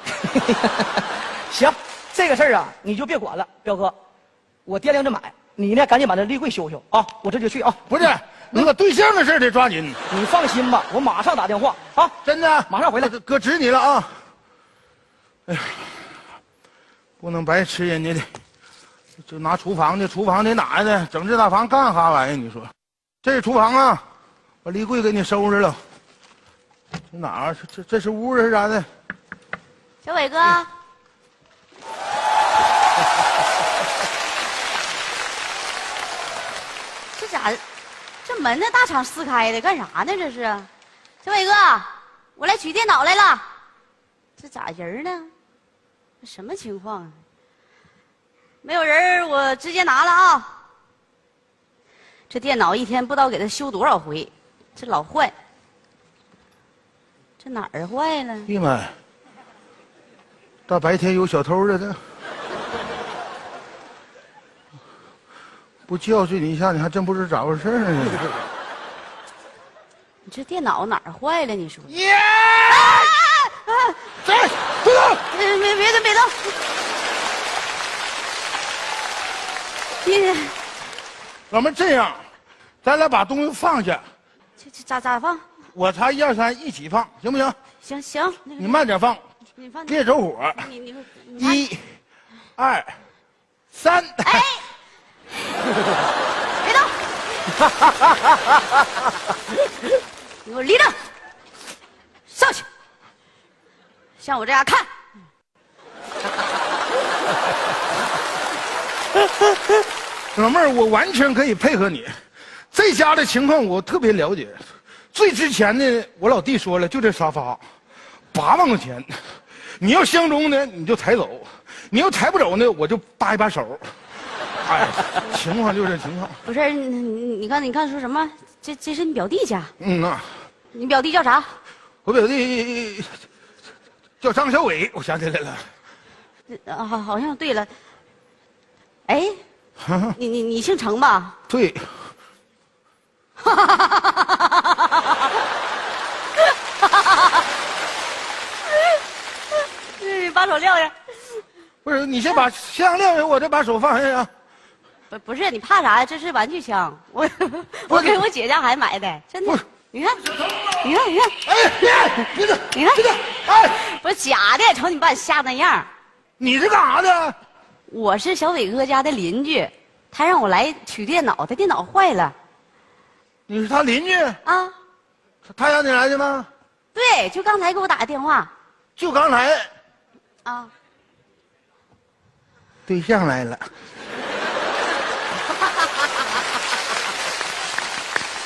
行，这个事儿啊，你就别管了，彪哥，我掂量着买，你呢赶紧把这立柜修修啊，我这就去啊，不是，那个对象的事儿得抓紧，你放心吧，我马上打电话啊。真的。马上回来哥哥指你了啊！哎呀，哎不能白吃人家的，就拿厨房的，厨房得哪儿的？整这大房干啥玩意儿？你说，这是厨房啊，把立柜给你收拾了。这哪儿啊？这这这是屋儿是啥的？小伟哥， 这咋，这门呢大敞四开的，干啥呢？这是，小伟哥，我来取电脑来了，这咋人呢？这什么情况啊？没有人儿，我直接拿了啊。这电脑一天不知道给他修多少回，这老坏。这哪儿坏了？哎呀妈呀！大白天有小偷的，这不教训你一下，你还真不知咋回事 儿呢。你这电脑哪儿坏了？你说？耶！这不能。别啊呃别别动别动！你老妹儿这样，咱俩把东西放下，这这咋咋放？我查一二三一起放，行不行？行行，那你个慢点放，你放别走火。你你你看一、二、三。 哎，别动！你给我立正，上去，向我这样看。老妹儿，我完全可以配合你。这家的情况我特别了解。最值钱的，我老弟说了，就这沙发，八万块钱。你要相中呢，你就抬走；你要抬不走呢，我就搭一把手。哎，情况就是情况。不是你你你看你看说什么？这这是你表弟家，嗯呐、你表弟叫啥？我表弟叫张小伟，我想起来了。啊，好，好像对了。哎，你你你姓程吧？对，嗯，把手撂下。不是你先把项链给我，再把手放下啊。不不是，你怕啥呀？这是玩具枪，我我给我姐家孩子买的，真不的是。你看，你看，你看，哎，别别动，你看别动！哎，不是假的，瞅你把你吓那样儿。你是干啥的？我是小伟哥家的邻居，他让我来取电脑，他电脑坏了你是他邻居，啊。他让你来的吗？对，就刚才给我打的电话就刚才，啊。对象来了。